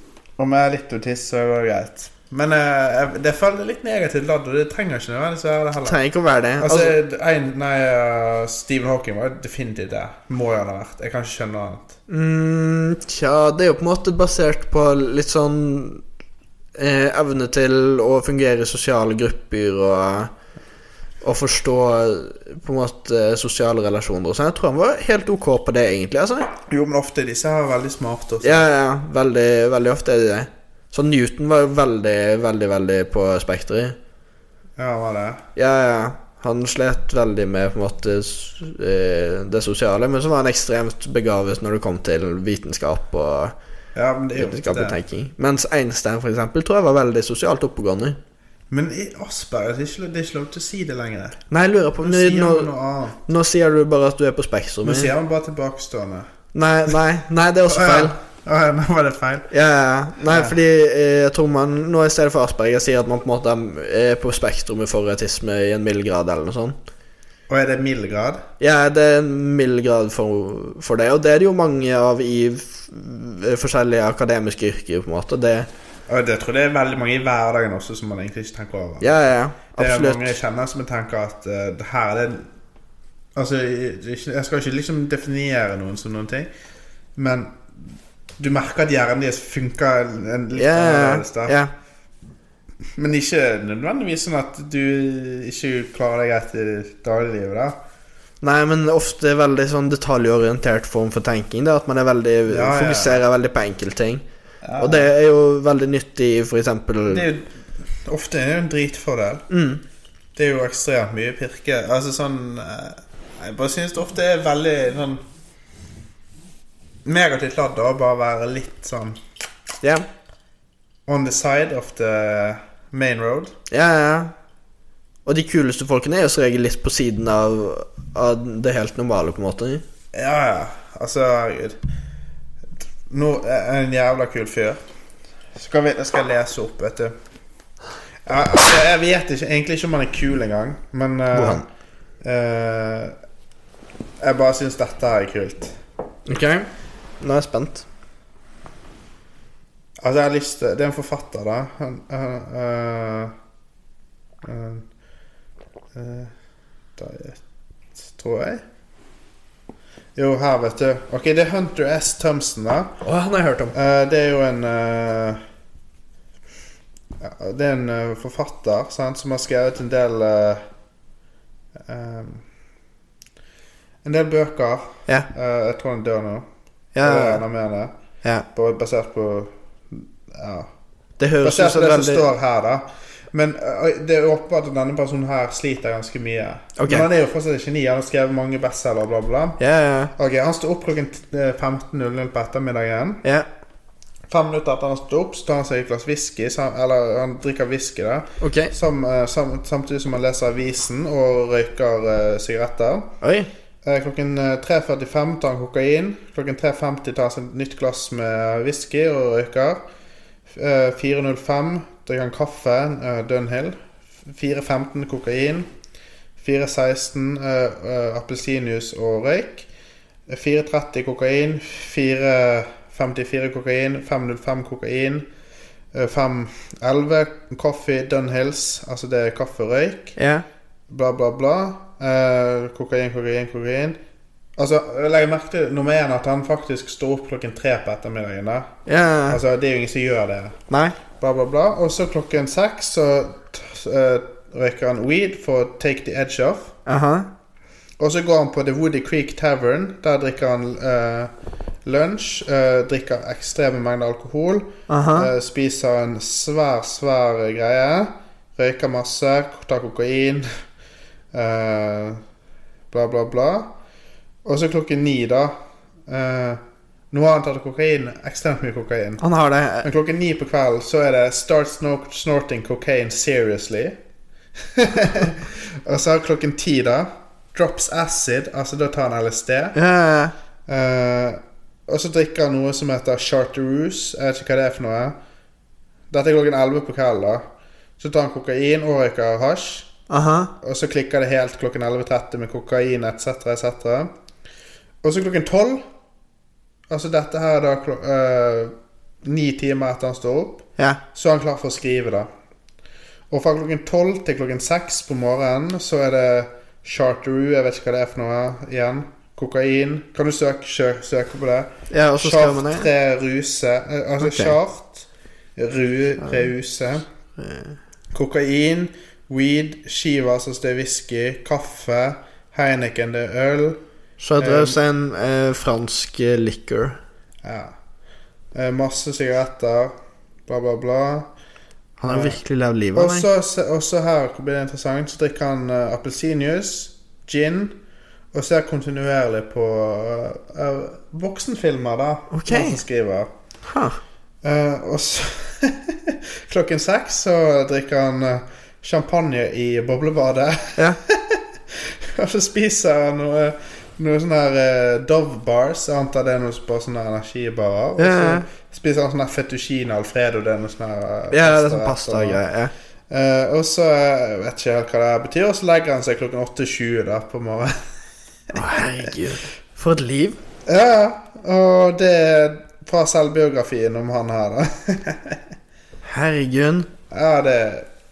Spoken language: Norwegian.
Om jeg er litt autist, så går det greit. Men eh, jeg- det føler litt negativt ladd, og det trenger ikke nødvendigvis være det heller. Trenger ikke å være det. Altså, Altså, en, nei, eh, Stephen Hawking var definitivt det. Må jo han ha vært. Jeg kan ikke skjønne noe annet. mm, tja, det er jo på en måte basert på litt sånn eh, evne til å fungere i sosiale grupper og og forstå på en måte sosiale relasjoner og sånn. Jeg tror han var helt ok på det, egentlig. altså Jo, men ofte er disse her veldig smarte også. Ja, ja, ja. Veldig, veldig ofte er de det. Så Newton var jo veldig, veldig, veldig på spekteret. Ja, var det. Ja, ja. Han slet veldig med på en måte s- eh, det sosiale, men så var han ekstremt begavet når det kom til vitenskap og Ja, men det er jo vitenskapelig ofte det. tenking. Mens Einstein, for eksempel, tror jeg var veldig sosialt oppegående. Men i Asperger det er ikke, lov- det er ikke lov til å si det lenger. Nei, jeg lurer på Nå sier man Nå, noe annet. nå sier du bare at du er på Nå spektrumet. sier man bare tilbakestående. Nei, nei, nei, det er også Å ja. feil. Å ja, nå var det feil. Ja, ja. ja. Nei, fordi eh, jeg tror man nå i stedet for Asperger sier at man på en måte er på spektrumet for autisme i en mild grad eller noe sånt. Og er det mild grad? Ja, det er en mild grad for, for eh, det, og det er det jo mange av i f- forskjellige akademiske yrker, på en måte. Det, Å Og det tror jeg det er veldig mange i hverdagen også som man egentlig ikke tenker over. Ja, ja, ja. det er Absolutt. mange jeg kjenner som jeg tenker at eh, det her er det- Altså, jeg, jeg- jeg skal ikke liksom definere noen som noen ting, men du merker at hjernen deres funker en, en litt Ja, ja, annerledes der. ja. Men ikke nødvendigvis sånn at du ikke klarer deg greit i dagliglivet. da. Nei, men ofte veldig sånn detaljorientert form for tenking. Da, at man er veldig, Ja, ja. fokuserer veldig på enkeltting. Og det er jo veldig nyttig i for eksempel Det er jo, ofte er det jo en dritfordel. Det er jo ekstremt mye pirke. Altså sånn eh, Jeg bare syns det ofte er veldig sånn Negativt ladd å bare være litt sånn Ja, on the side of the main road. ja, ja. Og de kuleste folkene er jo som regel litt på siden av, av det helt normale, på en måte. Ja, ja. Altså, herregud. Nå er jeg en jævla kul fyr. Skal vi, jeg skal lese opp, vet du. Ja, altså, jeg vet ikke, egentlig ikke om han er kul engang, men eh, Hvor han? eh, Jeg bare syns dette her er kult. Ok Nå er jeg spent. Altså, jeg har lyst til Det er en forfatter, da. Han, han, eh, han, eh, Diet, tror jeg. Jo, her, vet du. Ok, det er Hunter S. Thompson, da. Å, han har jeg hørt om. Eh, det er jo en eh, ja, Det er en eh, forfatter sant, som har skrevet en del eh, eh, En del bøker. Ja, Eh, jeg tror han dør nå. ja, Og ja, enda mer det. ja. Ba- Basert på ja. Det høres ut Basert som på det som veldig står her, da. Men eh, det er åpenbart at denne personen her sliter ganske mye. Ok. Men han er jo fortsatt et geni. Han har skrevet mange bestselgere, bla, bla. bla. Ja, ja, Ok, Han står opp klokken t- eh, 15.00 på ettermiddagen. ja. Fem minutter etter han har stått opp, så tar han seg et glass whisky. sam- Eller han drikker whisky, da. Ok. Sam, eh, sam, samtidig som han leser avisen og røyker eh, sigaretter. Oi. Eh, klokken eh, 3.45 tar han kokain. Klokken 3.50 tar han seg et nytt glass med whisky og røyker. Eh, 4.05 drikker han kaffe, eh, Dunhill. 4.15 kokain. 4.16 eh, eh, appelsinjuice og røyk. 4.30 kokain. 4.54 kokain. 5.05 kokain. eh, 5.11 coffee, Dunhills, altså det er kaffe og røyk Ja. bla, bla, bla. Eh, kokain, kokain, kokain. Altså, Legg merke til nummer én at han faktisk står opp klokken tre på ettermiddagen. da. Ja, ja. Altså, Det er jo ingen som gjør det. Nei. Bla, bla, bla. Og så klokken seks så t- eh, røyker han weed for å take the edge off. Aha. Og så går han på The Woody Creek Tavern. Der drikker han eh, lunsj. eh, drikker ekstreme mengder alkohol. Aha. eh, spiser en svær, svær greie. Røyker masse, tar kokain. eh, bla, bla, bla. Og så klokken ni, da. eh, nå har han tatt kokain. Ekstremt mye kokain. Han har det. Men klokken ni på kvelden så er det Start snor- snorting cocaine seriously. og så klokken ti, da. Drops acid, altså da tar han LSD. Ja, ja, ja. Eh, og så drikker han noe som heter charterouse. Jeg vet ikke hva det er for noe. Dette er klokken elleve på kvelden, da. Så tar han kokain og røyker hasj. Aha. Og så klikker det helt klokken 11.30 med kokain etc. etc. Og så klokken 12 Altså dette her er da klo øh, ni timer etter han står opp. Ja. Så er han klar for å skrive, da. Og fra klokken 12 til klokken 6 på morgenen så er det charteroo, jeg vet ikke hva det er for noe igjen. Kokain. Kan du søke, sø- søke på det? Ja, og så skriver man det. Chartre ruse. eh, Altså Ok. chart, ru, ruse. Kokain, weed, Shiva, altså det er whisky, kaffe, Heineken, det er øl. Um, Chartreuse er en eh, fransk eh, liquor. Ja. Eh, Masse sigaretter, bla, bla, bla. Han har virkelig levd livet. Og han, så- så- og så her blir det interessant, så drikker han eh, appelsinjuice, gin, og ser kontinuerlig på eh, eh, voksenfilmer, da. Ok. mens han skriver. Ha. Eh, og så Klokken seks så drikker han eh, champagne i boblebadet. Ja. og så spiser han noe, noe sånn her eh, Dove bars. Jeg antar det er noe på sånne energibarer. Og Ja, ja. så spiser han sånn her fettuccine alfredo. Det er noe sånn her eh, ja, det er sånn pastarett og- pastagreier. Eh, og så eh, jeg vet ikke helt hva det her betyr, og så legger han seg klokken 8.20 da på morgenen. Å, herregud. For et liv. ja, ja. Og det er fra selvbiografien om han her, da. Herregud. Ja, det